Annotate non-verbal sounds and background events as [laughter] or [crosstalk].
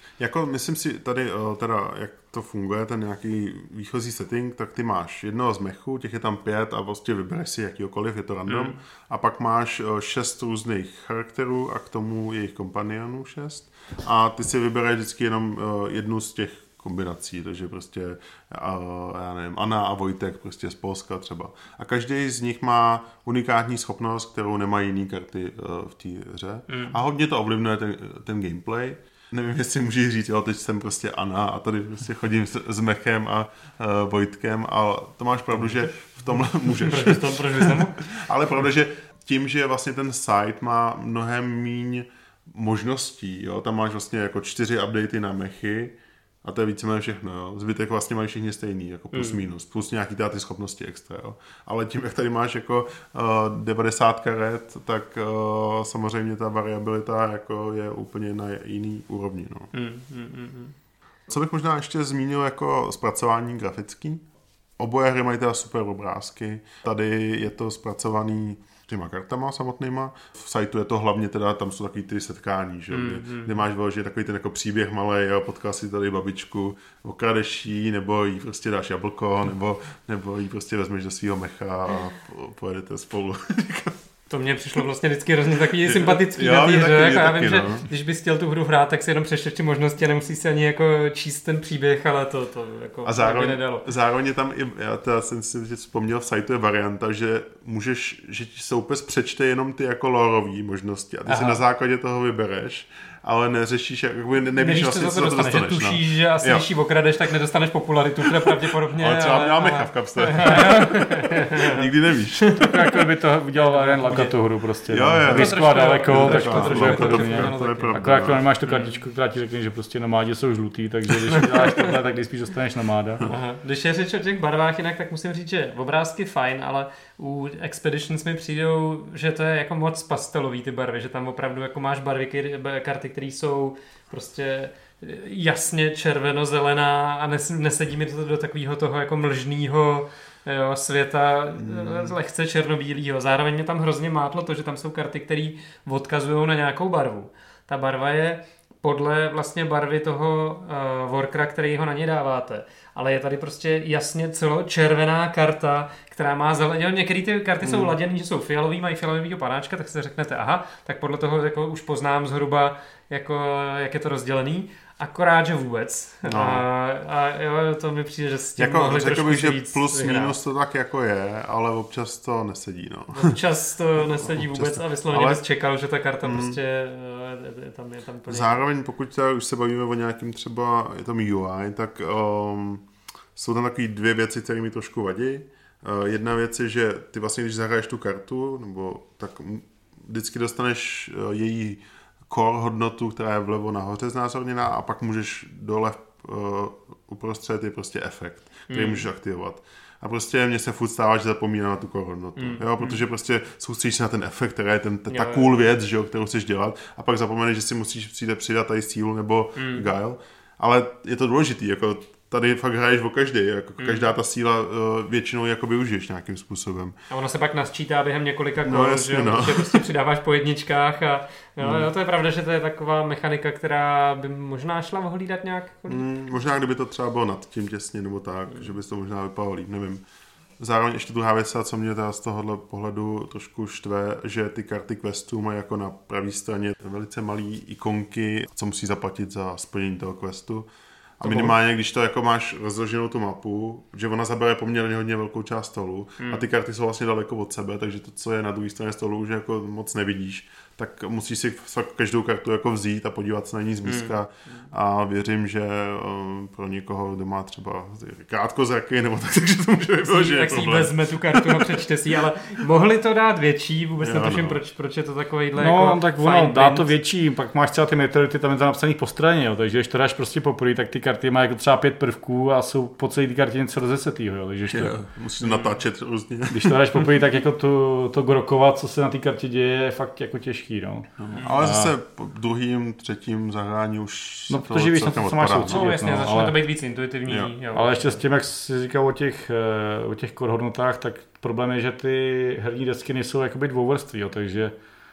Jako myslím si tady, eh, teda, jak to funguje, ten nějaký výchozí setting, tak ty máš jednoho z mechu, těch je tam pět a vlastně vybereš si jakýkoliv, je to random. Mm. A pak máš eh, šest různých charakterů a k tomu jejich kompanionů šest. A ty si vybereš vždycky jenom eh, jednu z těch kombinací, takže prostě já nevím, Anna a Vojtek prostě z Polska třeba. A každý z nich má unikátní schopnost, kterou nemají jiný karty v té hře. Mm. A hodně to ovlivňuje ten, ten gameplay nevím, jestli můžeš říct, jo, teď jsem prostě Anna a tady prostě chodím s, s Mechem a uh, Vojtkem a to máš pravdu, že v tomhle můžeš. proč to, proč [laughs] Ale pravda, že tím, že vlastně ten site má mnohem míň možností, jo, tam máš vlastně jako čtyři updaty na mechy, a to je víceméně všechno, jo. Zbytek vlastně mají všichni stejný, jako plus mm. minus, plus nějaký ty schopnosti extra, jo. Ale tím, jak tady máš jako uh, 90 karet, tak uh, samozřejmě ta variabilita jako je úplně na jiný úrovni, no. Mm, mm, mm. Co bych možná ještě zmínil jako zpracování grafický? Oboje hry mají teda super obrázky. Tady je to zpracovaný těma kartama samotnýma. V sajtu je to hlavně teda, tam jsou takový ty setkání, že? Mm, kde, kde máš vyložený takový ten jako příběh malý, jo, potkal si tady babičku, okradeš jí, nebo jí prostě dáš jablko, nebo, nebo jí prostě vezmeš do svého mecha a pojedete spolu. [laughs] To mě přišlo vlastně vždycky hrozně takový [laughs] sympatický jo, na té hře. Jako já vím, no. že když bys chtěl tu hru hrát, tak si jenom přečteš ty možnosti a nemusíš si ani jako číst ten příběh, ale to, to jako a zároveň, nedalo. zároveň je tam i, já teda jsem si vzpomněl v sajtu je varianta, že můžeš, že ti soupes přečte jenom ty jako lorové možnosti a ty Aha. si na základě toho vybereš ale neřešíš, jakoby nevíš, nevíš vlastně, co to dostaneš. dostaneš. Že tušíš, no. že asi když okradeš, tak nedostaneš popularitu, která pravděpodobně. ale třeba měla mecha v kapse. [laughs] Nikdy nevíš. jako by to udělal jen Laka tu hru prostě. Jo, jo. Blízko a daleko, tak to trošku podobně. Jako jak nemáš tu kartičku, která ti řekne, že prostě nomádě jsou žlutý, takže když [laughs] děláš tohle, tak spíš dostaneš nomáda. Když je řeč o těch barvách jinak, tak musím říct, že obrázky fajn, ale u Expeditions mi přijdou, že to je jako moc pastelový ty barvy, že tam opravdu jako máš barvy, karty, které jsou prostě jasně červeno-zelená a nes, nesedí mi to do takového toho jako mlžného jo, světa mm. lehce černobílého. Zároveň mě tam hrozně mátlo to, že tam jsou karty, které odkazují na nějakou barvu. Ta barva je podle vlastně barvy toho uh, workera, který ho na ně dáváte. Ale je tady prostě jasně červená karta, která má zeleně. Některé ty karty mm. jsou laděné, že jsou fialový, mají fialovýho panáčka, tak si řeknete, aha, tak podle toho jako už poznám zhruba, jako, jak je to rozdělený. Akorát, že vůbec. No. A, a jo, to mi přijde, že s tím jako, řekl bych, že plus vyhrát. minus to tak jako je, ale občas to nesedí. No. Občas to [laughs] nesedí občas vůbec to... a vysloveně ale... bys čekal, že ta karta mm, prostě eh, je tam, je tam plně. Zároveň, pokud teda už se bavíme o nějakým třeba je tam UI, tak um, jsou tam takové dvě věci, které mi trošku vadí. Uh, jedna věc je, že ty vlastně, když zahraješ tu kartu, nebo tak vždycky dostaneš uh, její core hodnotu, která je vlevo nahoře znázorněná a pak můžeš dole uh, uprostřed je prostě efekt, který mm. můžeš aktivovat. A prostě mně se furt stává, že zapomínám na tu core hodnotu. Mm. Jo, protože mm. prostě soustředíš na ten efekt, který je ten, ta, ta cool věc, že jo, kterou chceš dělat a pak zapomeneš, že si musíš přijde přidat tady sílu nebo mm. guile. Ale je to důležitý, jako tady fakt hraješ o každý, jako mm. každá ta síla uh, většinou jako využiješ nějakým způsobem. A ono se pak nasčítá během několika kol, no, jasně, že, no. že prostě přidáváš po jedničkách a jo, mm. jo, to je pravda, že to je taková mechanika, která by možná šla ohlídat nějak. Mm, možná kdyby to třeba bylo nad tím těsně nebo tak, mm. že by to možná vypadalo líp, nevím. Zároveň ještě druhá věc, co mě teda z tohohle pohledu trošku štve, že ty karty questů mají jako na pravé straně velice malé ikonky, co musí zaplatit za splnění toho questu. A minimálně, když to jako máš rozloženou tu mapu, že ona zabere poměrně hodně velkou část stolu hmm. a ty karty jsou vlastně daleko od sebe, takže to, co je na druhé straně stolu, už jako moc nevidíš. Tak musíš si fakt každou kartu jako vzít a podívat se na ní zblízka hmm. a věřím, že uh, pro někoho, kdo má třeba krátkozraky nebo tak, [laughs] takže to může být že Tak si vezme tu kartu a přečte si, ale mohli to dát větší, vůbec netuším, no. proč, proč je to takovýhle No, jako tak ono dá to větší, pak máš třeba ty meteority, tam je to napsaný po straně, jo, takže když to dáš prostě poprvé, tak ty karty mají jako třeba pět prvků a jsou po celé ty kartě něco rozesetýho, jo, takže to, musíš to natáčet různě. Když to dáš poprvé, tak jako [laughs] to, to grokovat, co se na té kartě děje, je fakt jako těžký, no. no ale zase po druhým, třetím zahrání už No, protože víš, na to, co máš soustředit. No, jasně, no, začne ale, to být víc intuitivní. Jo. Jo. Ale ještě s tím, jak jsi říkal o těch, eh, o těch core hodnotách, tak problém je, že ty herní desky nejsou jakoby dvouvrství, jo, takže